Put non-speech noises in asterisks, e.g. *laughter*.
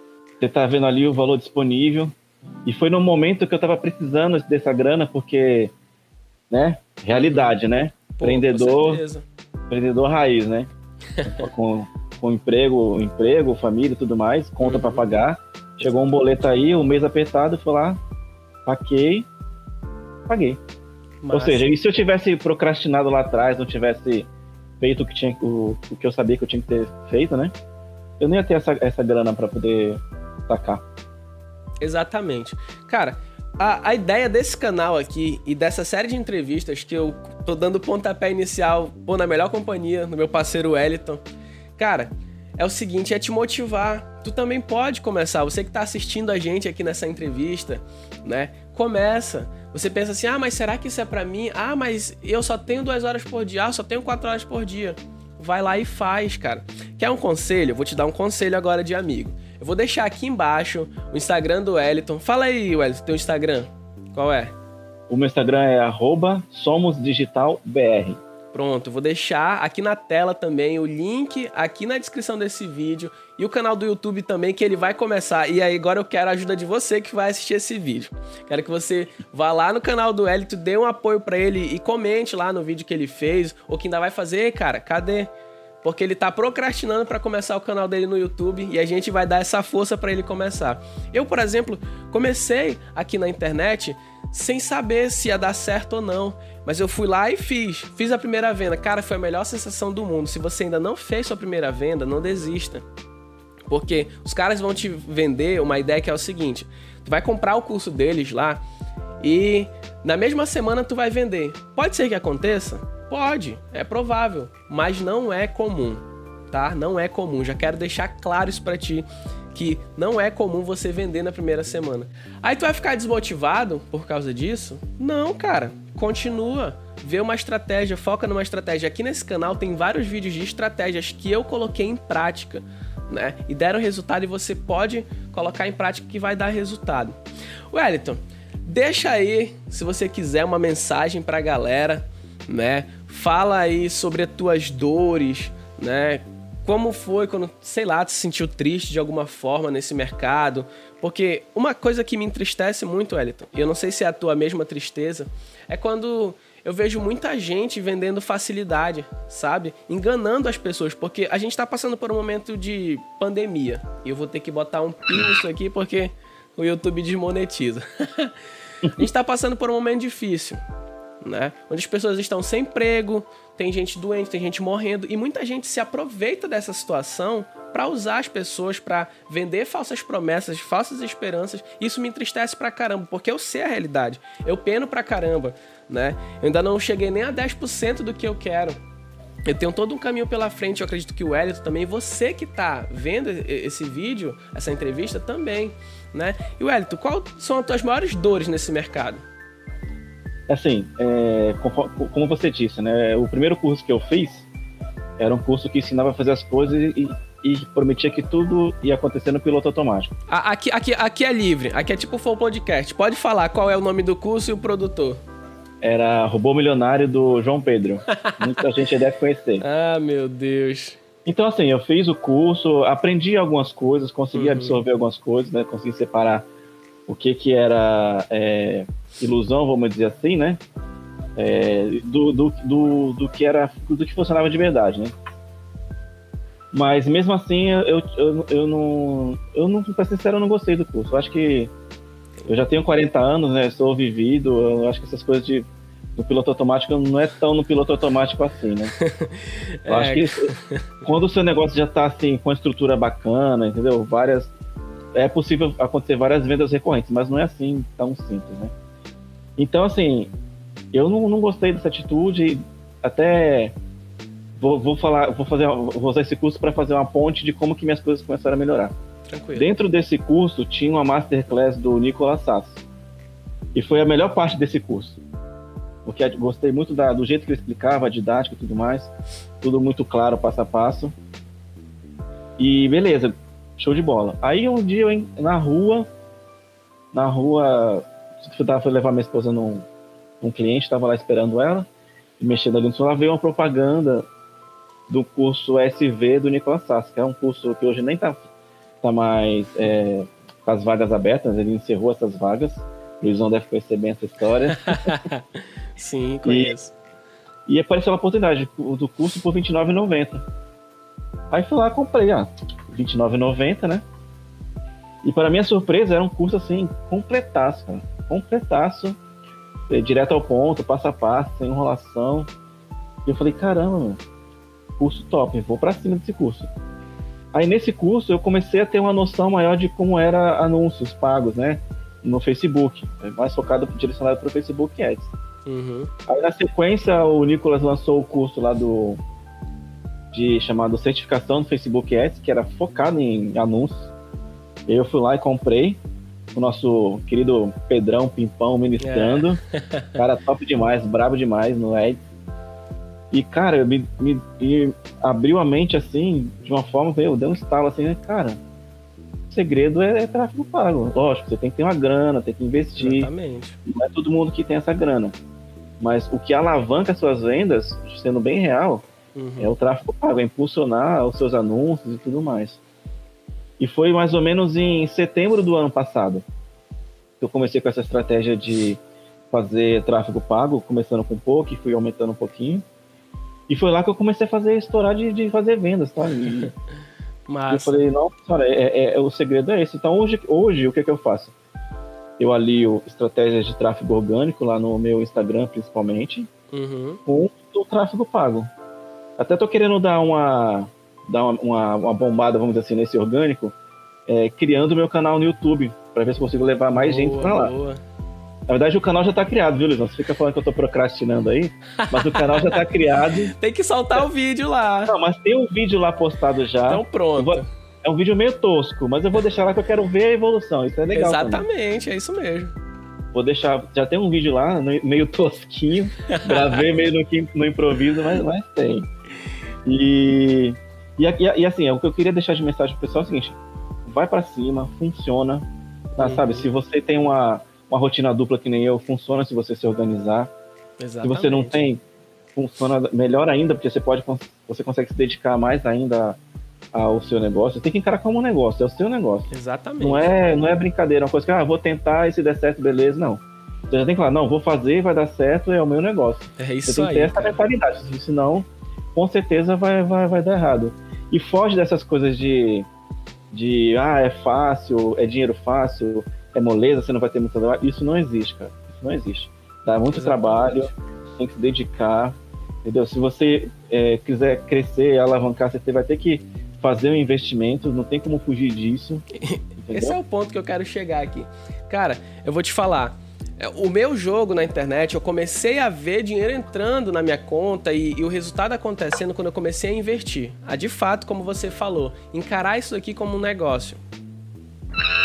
você tá vendo ali o valor disponível. E foi no momento que eu tava precisando dessa grana, porque, né? Realidade, né? Pô, empreendedor. Empreendedor raiz, né? *laughs* com, com emprego, emprego, família e tudo mais, conta uhum. para pagar. Chegou um boleto aí, um mês apertado, fui lá, paquei, paguei. Massa. Ou seja, e se eu tivesse procrastinado lá atrás, não tivesse feito o que, tinha, o, o que eu sabia que eu tinha que ter feito, né? Eu nem ia ter essa, essa grana para poder sacar. Exatamente. Cara, a, a, ideia desse canal aqui e dessa série de entrevistas que eu tô dando pontapé inicial, pô, na melhor companhia, no meu parceiro Wellington. Cara, é o seguinte, é te motivar. Tu também pode começar. Você que está assistindo a gente aqui nessa entrevista, né? Começa. Você pensa assim, ah, mas será que isso é para mim? Ah, mas eu só tenho duas horas por dia, ah, só tenho quatro horas por dia. Vai lá e faz, cara. Quer um conselho? Vou te dar um conselho agora de amigo. Eu vou deixar aqui embaixo o Instagram do Wellington. Fala aí, Wellington, teu Instagram. Qual é? O meu Instagram é somosdigitalbr. Pronto, vou deixar aqui na tela também o link aqui na descrição desse vídeo e o canal do YouTube também que ele vai começar. E aí agora eu quero a ajuda de você que vai assistir esse vídeo. Quero que você vá lá no canal do Elito, dê um apoio para ele e comente lá no vídeo que ele fez ou que ainda vai fazer, cara, cadê? Porque ele tá procrastinando para começar o canal dele no YouTube e a gente vai dar essa força para ele começar. Eu, por exemplo, comecei aqui na internet sem saber se ia dar certo ou não. Mas eu fui lá e fiz. Fiz a primeira venda. Cara, foi a melhor sensação do mundo. Se você ainda não fez sua primeira venda, não desista. Porque os caras vão te vender uma ideia que é o seguinte: tu vai comprar o curso deles lá e na mesma semana tu vai vender. Pode ser que aconteça? Pode, é provável, mas não é comum, tá? Não é comum. Já quero deixar claro isso para ti que não é comum você vender na primeira semana. Aí tu vai ficar desmotivado por causa disso? Não, cara. Continua. Vê uma estratégia, foca numa estratégia. Aqui nesse canal tem vários vídeos de estratégias que eu coloquei em prática, né? E deram resultado e você pode colocar em prática que vai dar resultado. Wellington, deixa aí, se você quiser, uma mensagem pra galera, né? Fala aí sobre as tuas dores, né? como foi quando, sei lá, te sentiu triste de alguma forma nesse mercado? Porque uma coisa que me entristece muito, Eliton, e eu não sei se é a tua mesma tristeza, é quando eu vejo muita gente vendendo facilidade, sabe? Enganando as pessoas, porque a gente está passando por um momento de pandemia. E eu vou ter que botar um pi nisso aqui porque o YouTube desmonetiza. *laughs* a gente está passando por um momento difícil, né? Onde as pessoas estão sem emprego, tem gente doente, tem gente morrendo e muita gente se aproveita dessa situação para usar as pessoas para vender falsas promessas, falsas esperanças. Isso me entristece pra caramba, porque eu sei a realidade. Eu peno pra caramba, né? Eu ainda não cheguei nem a 10% do que eu quero. Eu tenho todo um caminho pela frente, eu acredito que o Elito também, você que tá vendo esse vídeo, essa entrevista também, né? E o Elito, quais são as tuas maiores dores nesse mercado? Assim, é, como você disse, né? O primeiro curso que eu fiz era um curso que ensinava a fazer as coisas e, e prometia que tudo ia acontecer no piloto automático. Aqui, aqui, aqui é livre, aqui é tipo o Full Podcast. Pode falar qual é o nome do curso e o produtor. Era Robô Milionário do João Pedro. *laughs* Muita gente deve conhecer. Ah, meu Deus. Então, assim, eu fiz o curso, aprendi algumas coisas, consegui uhum. absorver algumas coisas, né? Consegui separar o que que era é, ilusão, vamos dizer assim, né? É, do, do, do, do, que era do que funcionava de verdade, né? Mas mesmo assim, eu, eu, eu não, eu não, pra ser sincero, eu não gostei do curso. Eu acho que eu já tenho 40 anos, né? Sou vivido, eu acho que essas coisas de do piloto automático não é tão no piloto automático assim, né? *laughs* Eu é. acho que quando o seu negócio já tá assim, com a estrutura bacana, entendeu? Várias. É possível acontecer várias vendas recorrentes, mas não é assim tão simples, né? Então, assim, eu não, não gostei dessa atitude, até vou, vou falar, vou fazer, vou usar esse curso para fazer uma ponte de como que minhas coisas começaram a melhorar. Tranquilo. Dentro desse curso tinha uma masterclass do Nicolas Sass. E foi a melhor parte desse curso. Porque gostei muito da, do jeito que ele explicava, a didática e tudo mais. Tudo muito claro, passo a passo. E beleza, show de bola. Aí um dia eu na rua, na rua, fui levar minha esposa num, num cliente, estava lá esperando ela, mexendo ali no celular, veio uma propaganda do curso SV do Nicolas Sass, que é um curso que hoje nem está tá mais é, com as vagas abertas, ele encerrou essas vagas. O Luizão deve conhecer bem essa história. *laughs* Sim, conheço. E, e apareceu a oportunidade do curso por R$29,90. Aí fui lá comprei, ah, R$29,90, né? E para minha surpresa, era um curso assim, completaço, cara. Completaço. É, direto ao ponto, passo a passo, sem enrolação. E eu falei, caramba, meu, curso top, vou para cima desse curso. Aí nesse curso eu comecei a ter uma noção maior de como era anúncios pagos, né? No Facebook, é mais focado, direcionado para o Facebook Ads. Uhum. Aí na sequência o Nicolas lançou o curso lá do de chamado certificação do Facebook Ads, que era focado em anúncios. Eu fui lá e comprei. O nosso querido Pedrão Pimpão ministrando. É. Cara top demais, brabo demais no Ads. E, cara, me, me, me, abriu a mente assim, de uma forma, eu dei um estalo assim, né? Cara, o segredo é, é, tráfego pago. Lógico, você tem que ter uma grana, tem que investir. Exatamente. Não é todo mundo que tem essa grana. Mas o que alavanca suas vendas, sendo bem real, uhum. é o tráfego pago, é impulsionar os seus anúncios e tudo mais. E foi mais ou menos em setembro do ano passado que eu comecei com essa estratégia de fazer tráfego pago, começando com pouco e fui aumentando um pouquinho. E foi lá que eu comecei a fazer estourar de, de fazer vendas, tá? E, *laughs* eu falei, não, cara, é, é, é, o segredo é esse. Então hoje, hoje o que, é que eu faço? Eu alio estratégias de tráfego orgânico lá no meu Instagram, principalmente, uhum. com o tráfego pago. Até tô querendo dar uma, dar uma, uma, uma bombada, vamos dizer assim, nesse orgânico, é, criando meu canal no YouTube, para ver se consigo levar mais boa, gente para lá. Boa. Na verdade, o canal já tá criado, viu, Luizão? Você fica falando que eu tô procrastinando aí, mas o canal já tá criado. *laughs* tem que soltar o vídeo lá. Não, mas tem um vídeo lá postado já. Então pronto. Vou... É um vídeo meio tosco, mas eu vou deixar lá que eu quero ver a evolução. Isso é legal. Exatamente, também. é isso mesmo. Vou deixar. Já tem um vídeo lá, meio tosquinho. Gravei meio no, no improviso, mas, mas tem. E, e, e, assim, o que eu queria deixar de mensagem pro pessoal é o seguinte: vai para cima, funciona. Tá, uhum. Sabe, se você tem uma uma rotina dupla que nem eu funciona se você se organizar. Exatamente. Se você não tem, funciona melhor ainda, porque você pode você consegue se dedicar mais ainda ao seu negócio, você tem que encarar como um negócio, é o seu negócio. Exatamente. Não é, não é brincadeira, é uma coisa que, ah, vou tentar e se der certo, beleza. Não. Você já tem que falar, não, vou fazer, vai dar certo, é o meu negócio. É isso você tem aí. que ter essa cara. mentalidade, senão, com certeza vai, vai, vai dar errado. E foge dessas coisas de, de, ah, é fácil, é dinheiro fácil, é moleza, você não vai ter muito trabalho. Isso não existe, cara. Isso não existe. Dá muito Exatamente. trabalho, tem que se dedicar, entendeu? Se você é, quiser crescer, alavancar, você vai ter que fazer um investimento, não tem como fugir disso. *laughs* Esse entendeu? é o ponto que eu quero chegar aqui. Cara, eu vou te falar. É, O meu jogo na internet, eu comecei a ver dinheiro entrando na minha conta e, e o resultado acontecendo quando eu comecei a investir. A de fato, como você falou, encarar isso aqui como um negócio.